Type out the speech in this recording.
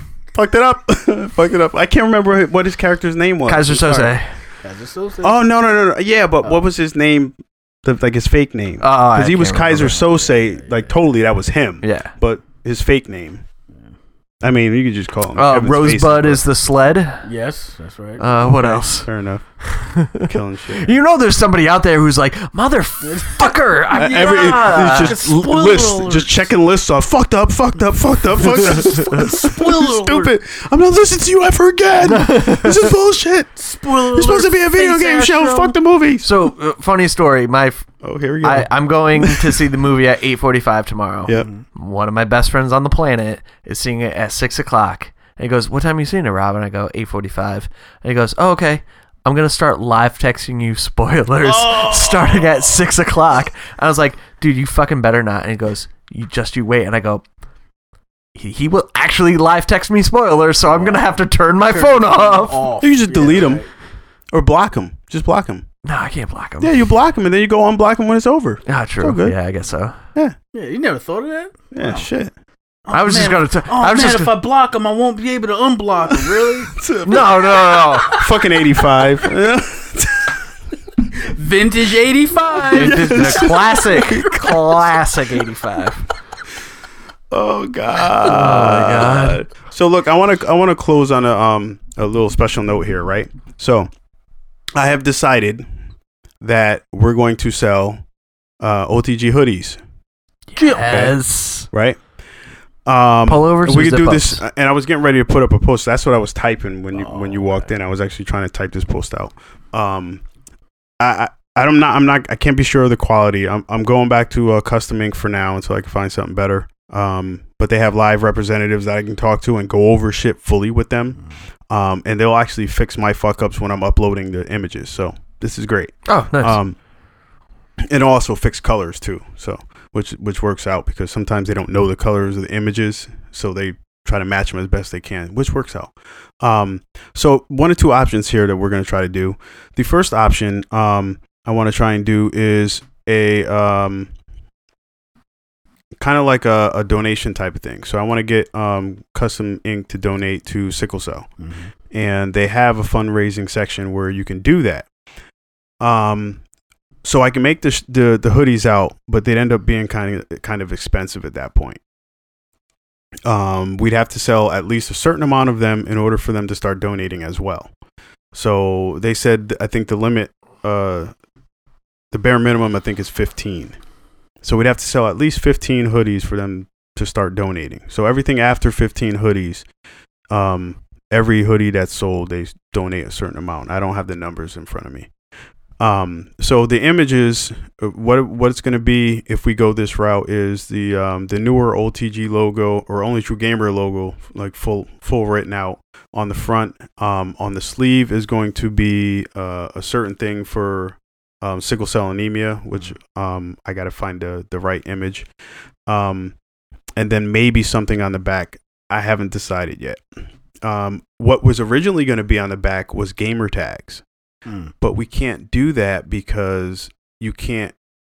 Fucked it up. Fucked it up. I can't remember what his character's name was. Kaiser I'm sorry. Soze. Kaiser Soze. Oh no no no no! Yeah, but what was his name? The, like his fake name? Oh, I Because he was can't Kaiser remember. Sose. Like totally, that was him. Yeah. But his fake name. I mean, you could just call him. Uh, Kevin Spacey, Rosebud but- is the sled. Yes, that's right. Uh, what else? Fair enough. Killing shit. You know, there's somebody out there who's like, motherfucker. Uh, I'm Every, yeah." it's just l- list, just checking lists off. Fucked up, fucked up, fucked up, fucked up. Spoiler Stupid. I'm not listening to you ever again. this is bullshit. Spoiler. It's supposed to be a video game show. Fuck the movies. so uh, funny story. My, f- Oh, here we go. I, I'm going to see the movie at 8:45 tomorrow. yep. One of my best friends on the planet is seeing it at six o'clock. And he goes, "What time are you seeing it, Rob?" And I go, "8:45." And he goes, "Oh, okay." I'm gonna start live texting you spoilers starting at six o'clock. I was like, "Dude, you fucking better not." And he goes, "You just you wait." And I go, "He, he will actually live text me spoilers, so I'm gonna have to turn my phone off." Oh. You just delete 'em. Or block them. Just block them. No, I can't block him. Yeah, you block them and then you go unblock them when it's over. Ah, true. all good. Yeah, I guess so. Yeah, you never thought of that? Yeah, Wow. shit. I was just man, gonna. T- Oh I was man, just. if Gonna- I block him, I won't be able to unblock him. Really? no, no, no. Fucking 85. Vintage '85. It's the classic, classic '85. oh, God. Oh, my God. So, look, I want to I wanna close on a, um, a little special note here, right? So, I have decided that we're going to sell uh, OTG hoodies, Yes. right? Um, Pullovers. we or could do zip-ups? this, and I was getting ready to put up a post. That's what I was typing when you when you Oh, walked in. I was actually trying to type this post out. Um, I, I I'm not I'm not I can't be sure of the quality. I'm I'm going back to uh, custom ink for now until I can find something better. Um, but they have live representatives that I can talk to and go over shit fully with them. Um, and they'll actually fix my fuck ups when I'm uploading the images. So this is great. Oh, nice. Um, and also fix colors too. So which which works out because sometimes they don't know the colors of the images, so they try to match them as best they can, which works out. Um, so one or two options here that we're going to try to do. The first option um, I want to try and do is a um, kind of like a, a donation type of thing. So I want to get um, custom ink to donate to sickle cell Mm-hmm. and they have a fundraising section where you can do that. Um, so I can make the sh- the, the hoodies out, but they'd end up being kind of kind of expensive at that point. Um, we'd have to sell at least a certain amount of them in order for them to start donating as well. So they said, I think the limit, uh, the bare minimum, I think is fifteen. So we'd have to sell at least fifteen hoodies for them to start donating. So everything after fifteen hoodies, um, every hoodie that's sold they donate a certain amount i don't have the numbers in front of me um so the images uh, what what it's going to be if we go this route is the um the newer otg logo or only true gamer logo like full full written out on the front um on the sleeve is going to be uh, a certain thing for um, sickle cell anemia which um i gotta find the the right image um and then maybe something on the back i haven't decided yet um, what was originally going to be on the back was gamer tags, Mm. but we can't do that because you can't